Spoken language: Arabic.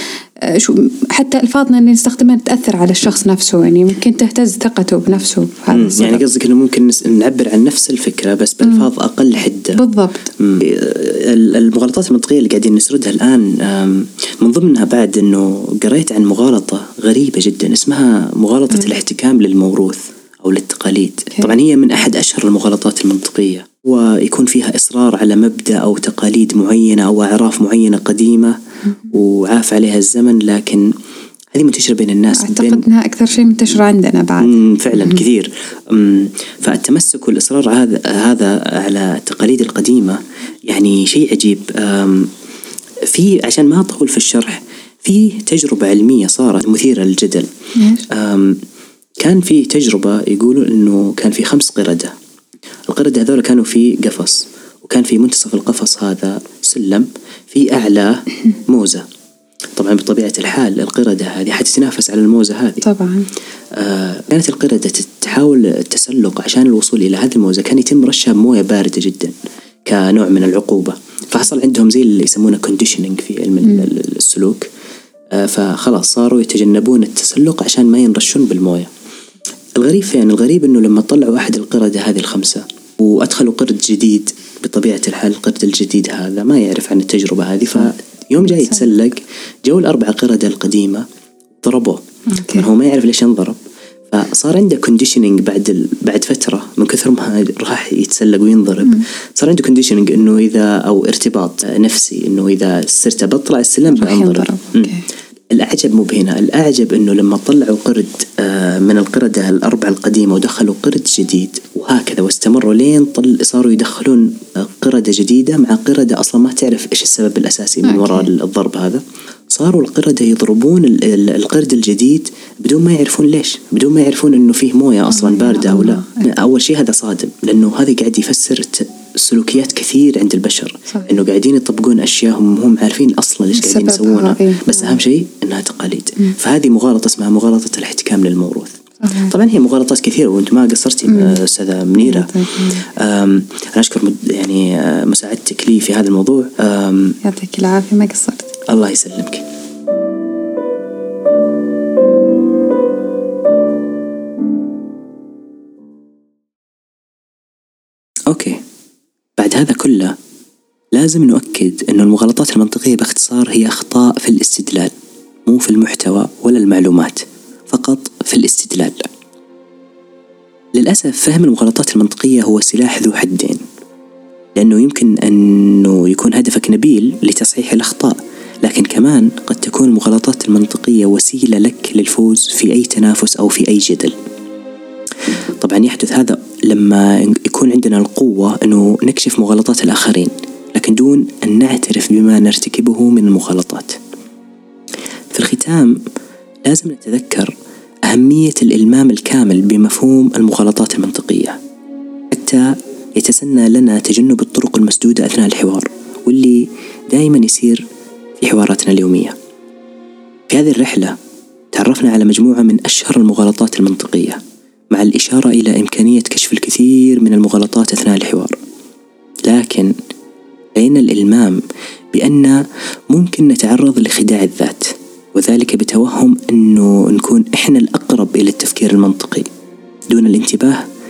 شو حتى ألفاظنا اللي نستخدمها تأثر على الشخص نفسه. يعني ممكن تهتز ثقته بنفسه. يعني قصدك إنه ممكن نعبر عن نفس الفكرة بس بألفاظ أقل حده بالضبط. مم. ال- المغالطات المنطقية اللي قاعدين نسردها الآن من ضمنها بعد إنه قريت عن مغالطة غريبة جدا اسمها مغالطة الاحتكام للموروث أو للتقاليد. طبعا هي من أحد أشهر المغالطات المنطقية. ويكون فيها إصرار على مبدأ أو تقاليد معينة أو أعراف معينة قديمة وعاف عليها الزمن لكن هذه منتشرة بين الناس بين أعتقد أنها أكثر شيء منتشرة عندنا بعد. مم، فعلا كثير. مم، فالتمسك والإصرار هذا هذا على التقاليد القديمة يعني شيء عجيب. في عشان ما أطول في الشرح في تجربة علمية صارت مثيرة للجدل. كان في تجربة يقولوا إنه كان في خمس قردة. القردة هذول كانوا في قفص وكان في منتصف القفص هذا سلم في أعلى موزة. طبعا بطبيعة الحال القردة هذه حتتنافس على الموزة هذه. طبعا. آه، كانت القردة تحاول التسلق عشان الوصول إلى هذه الموزة. كان يتم رشها بموية باردة جدا كنوع من العقوبة. فحصل عندهم زي اللي يسمونه كونديشننج في علم ال- ال- السلوك. آه، فخلاص صاروا يتجنبون التسلق عشان ما ينرشون بالموية. الغريب فين؟ الغريب إنه لما طلعوا أحد القردة هذه الخمسة وأدخلوا قرد جديد بطبيعة الحال القرد الجديد هذا ما يعرف عن التجربة هذه فيوم جاي يتسلق جو الأربعة قردة القديمة ضربوه. طبعاً هو ما يعرف ليش انضرب. فصار عنده كونديشننج بعد ال... بعد فترة من كثر ما راح يتسلق وينضرب صار عنده كونديشننج إنه اذا أو ارتباط نفسي إنه إذا صرت بطلع السلم بنضرب. الأعجب مو بهنا الأعجب أنه لما طلعوا قرد آه، من القردة الأربعة القديمة ودخلوا قرد جديد وهكذا واستمروا لين طل صاروا يدخلون آه، قردة جديدة مع قردة أصلا ما تعرف إيش السبب الأساسي من. وراء الضرب هذا صاروا القردة يضربون ال- ال- القرد الجديد بدون ما يعرفون ليش بدون ما يعرفون أنه فيه موية أصلا باردة أو لا. أول شيء هذا صادم لأنه هذا قاعد يفسر سلوكيات كثير عند البشر. صحيح. إنه قاعدين يطبقون أشياء هم هم عارفين أصلا ليش قاعدين يسوونها. إيه. بس أهم شيء إنها تقاليد. فهذه مغالطة اسمها مغالطة الاحتكام للموروث. صحيح. طبعا هي مغالطات كثيرة وأنت ما قصرتي آه، أستاذة منيرة. طيب. أنا أشكر يعني آه، مساعدتك لي في هذا الموضوع. يعطيك العافية ما قصرت. الله يسلمك. أوكي. بعد هذا كله لازم نؤكد أن المغالطات المنطقية باختصار هي أخطاء في الاستدلال مو في المحتوى ولا المعلومات فقط في الاستدلال. للأسف فهم المغالطات المنطقية هو سلاح ذو حدين. لأنه يمكن أنه يكون هدفك نبيل لتصحيح الأخطاء. لكن كمان قد تكون المغالطات المنطقية وسيلة لك للفوز في أي تنافس أو في أي جدل. طبعا يحدث هذا لما يكون عندنا القوة أنه نكشف مغالطات الآخرين لكن دون أن نعترف بما نرتكبه من المغالطات. في الختام لازم نتذكر أهمية الإلمام الكامل بمفهوم المغالطات المنطقية. حتى يتسنى لنا تجنب الطرق المسدودة أثناء الحوار واللي دائما يصير في حواراتنا اليومية. في هذه الرحلة تعرفنا على مجموعة من أشهر المغالطات المنطقية مع الإشارة إلى إمكانية كشف الكثير من المغالطات أثناء الحوار. لكن بين الإلمام بأن ممكن نتعرض لخداع الذات وذلك بتوهم أنه نكون إحنا الأقرب إلى التفكير المنطقي دون الانتباه